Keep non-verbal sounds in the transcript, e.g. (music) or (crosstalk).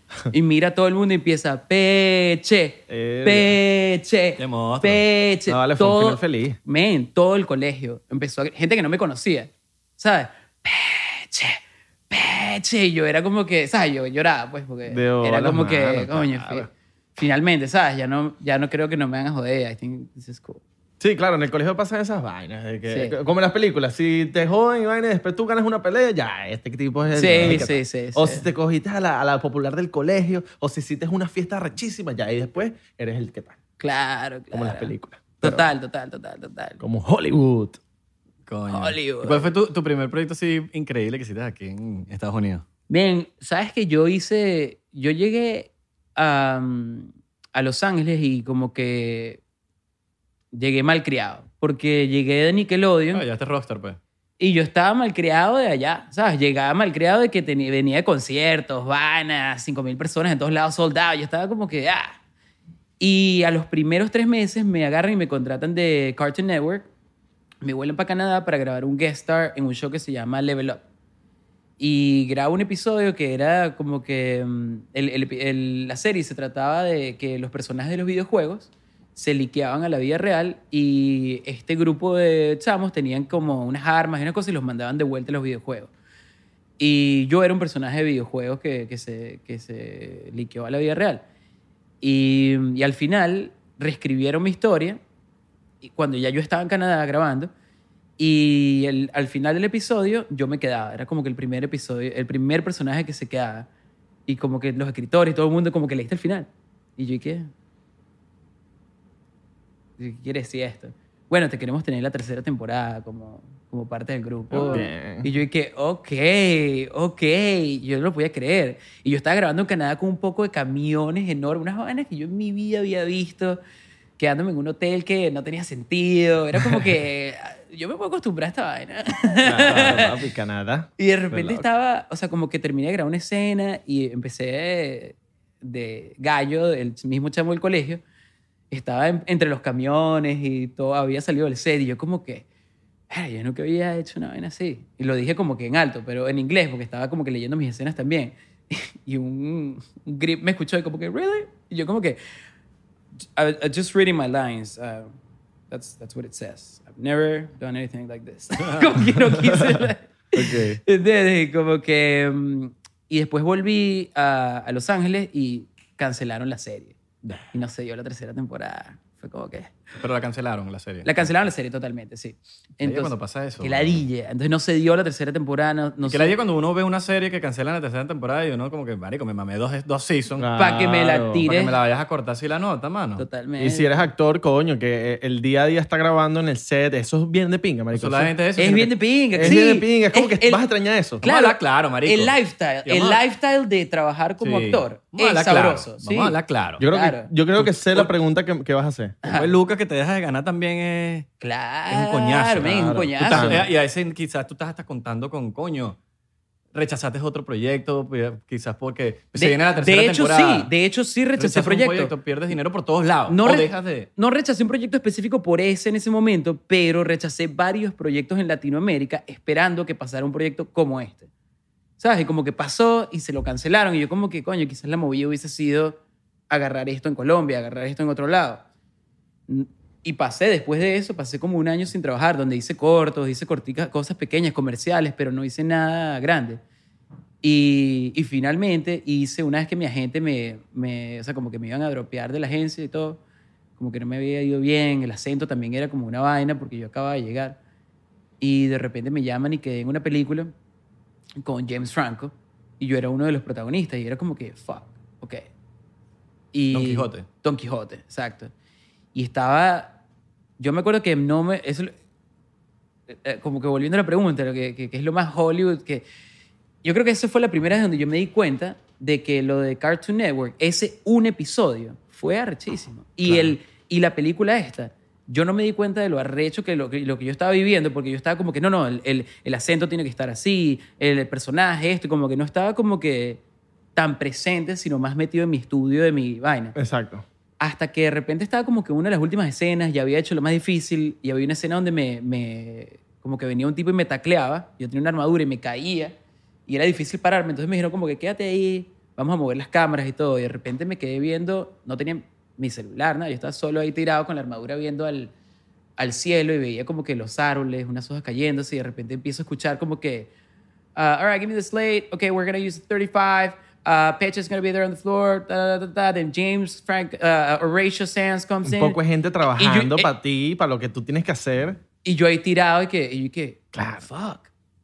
Y mira a todo el mundo y empieza, peche, peche, Qué monstruo. peche. No, vale, fue un final feliz. Men, todo el colegio. Empezó a- gente que no me conocía, ¿sabes? Peche, peche. Y yo era como que, ¿sabes? Yo lloraba, pues, porque De era bolas, como que, mano, coño, claro. fi- finalmente, ¿sabes? Ya no, ya no creo que no me van a joder. I think this is cool. Sí, claro, en el colegio pasan esas vainas. de que- Sí. Como en las películas, si te joden y vainas, después tú ganas una pelea, ya, este tipo es el. Sí, el que- sí, sí, O sí. si te cogiste a la, a la popular del colegio, o si hiciste una fiesta rechísima, ya, y después eres el que tal. Claro, claro. Como en las películas. Pero- Total, total, total, total. Como Hollywood. Coño. Hollywood. ¿Y ¿Cuál fue tu, tu primer proyecto así increíble que hiciste aquí en Estados Unidos? Ven, sabes que yo hice, yo llegué a, mm, a Los Ángeles y como que llegué malcriado, porque llegué de Nickelodeon Ah, ya este rockstar, pues. y yo estaba malcriado de allá, ¿sabes? Llegaba malcriado de que tenía, venía de conciertos, vanas, 5.000 personas en todos lados soldados, yo estaba como que, ah. Y a los primeros tres meses me agarran y me contratan de Cartoon Network, me vuelan para Canadá para grabar un guest star en un show que se llama Level Up. y grabo un episodio que era como que mm, el- el- el- la serie se trataba de que los personajes de los videojuegos se liqueaban a la vida real y este grupo de chamos tenían como unas armas y unas cosas y los mandaban de vuelta a los videojuegos. Y yo era un personaje de videojuegos que, que se, que se liqueó a la vida real. Y, y al final reescribieron mi historia y cuando ya yo estaba en Canadá grabando y el- al final del episodio yo me quedaba. Era como que el primer episodio, el primer personaje que se quedaba. Y como que los escritores, todo el mundo como que leíste el final. Y yo, ¿y qué? ¿Y ¿Qué quiere decir esto? Bueno, te queremos tener en la tercera temporada como, como parte del grupo. Bien. Y yo dije, ok, ok. Yo no lo podía creer. Y yo estaba grabando en Canadá con un poco de camiones enormes, unas vainas que yo en mi vida había visto, quedándome en un hotel que no tenía sentido. Era como que (laughs) ah, yo me puedo acostumbrar a esta vaina. Claro, papi, Canadá. Y de repente Relax. estaba, o sea, como que terminé de grabar una escena y empecé de, de gallo, el mismo chamo del colegio. Estaba en- entre los camiones y todo, había salido del set y yo como que, "Ay, yo nunca había hecho una vaina así. Y lo dije como que en alto, pero en inglés, porque estaba como que leyendo mis escenas también. (laughs) Y un, un grip me escuchó y como que, ¿really? Y yo como que, I, I just reading my lines. uh, that's, that's what it says. I've never done anything like this. (laughs) como que no quise... ¿Entiendes? Y Como que... mm, Y después volví a, a Los Ángeles y cancelaron la serie. Y no se dio la tercera temporada. Fue como que... Pero la cancelaron, la serie. La cancelaron la serie totalmente, sí. Ahí es cuando pasa eso. Que la dije. Entonces no se dio la tercera temporada. No, no Que sé, la idea cuando uno ve una serie que cancelan la tercera temporada y uno como que, marico, me mamé dos, dos seasons. Claro. Para que me la Claro, pa' que Para tires que me la vayas a cortar así la nota, mano. totalmente. Y si eres actor, coño, que eh, el día a día está grabando en el set, eso es bien de pinga, marico. Eso la Eso- gente eso. es sino bien de que- pinga. Es sí. bien de pinga, es como que el- vas a extrañar eso. Vamos a hablar claro, marico. El lifestyle. Y El vamos a- lifestyle de trabajar como Sí. actor. Vamos a Es hablar claro. sabroso. sí. Vamos a hablar claro. Yo creo, que, Claro. yo creo que sé la pregunta que, que vas a hacer. Después Lucas que te dejas de ganar también es... Claro. Es un coñazo. Ah, eh, men, es un claro. Tú coñazo. estás- Y a veces quizás tú estás hasta contando con coño. Rechazaste otro proyecto, quizás porque se De- viene la tercera de hecho, temporada. sí. De hecho, sí rechacé Rechazas un proyectos. Pierdes dinero por todos lados. No No re- dejas de... No rechacé un proyecto específico por ese en ese momento, pero rechacé varios proyectos en Latinoamérica esperando que pasara un proyecto como este. ¿Sabes? Y como que pasó y se lo cancelaron. Y yo como que, coño, quizás la movida hubiese sido agarrar esto en Colombia, agarrar esto en otro lado. N- Y pasé, después de eso, pasé como un año sin trabajar, donde hice cortos, hice corticas, cosas pequeñas, comerciales, pero no hice nada grande. Y, y finalmente hice, una vez que mi agente me, me, o sea, como que me iban a dropear de la agencia y todo, como que no me había ido bien, el acento también era como una vaina porque yo acababa de llegar. Y de repente me llaman y quedé en una película con James Franco y yo era uno de los protagonistas y era como que, fuck, ok. Y, Don Quijote. Don Quijote, exacto. Y estaba, yo me acuerdo que no me, eso, eh, eh, como que volviendo a la pregunta, lo que, que- que es lo más Hollywood, que yo creo que esa fue la primera vez donde yo me di cuenta de que lo de Cartoon Network, ese un episodio, fue arrechísimo. Y, el, y la película esta, yo no me di cuenta de lo arrecho que lo, que lo que yo estaba viviendo, porque yo estaba como que, no, no, el, el- el acento tiene que estar así, el personaje, esto, y como que no estaba como que tan presente, sino más metido en mi estudio, de mi vaina Exacto. hasta que de repente estaba como que una de las últimas escenas, ya había hecho lo más difícil y había una escena donde me, me, Como que venía un tipo y me tacleaba, yo tenía una armadura y me caía, y era difícil pararme, entonces me dijeron como que quédate ahí, vamos a mover las cámaras y todo, y de repente me quedé viendo, no tenía mi celular, nada, yo estaba solo ahí tirado con la armadura viendo al, al cielo y veía como que los árboles, unas hojas cayéndose, y de repente empiezo a escuchar como que, uh, all right, give me the slate, okay, we're gonna use 35, uh, Patch is gonna be there on the floor, da, da, da, da, then James, Frank, uh, Horatio Sands comes Un in. poco de gente trabajando eh, para ti, para lo que tú tienes que hacer. Y yo ahí tirado y que, y yo que claro, fuck,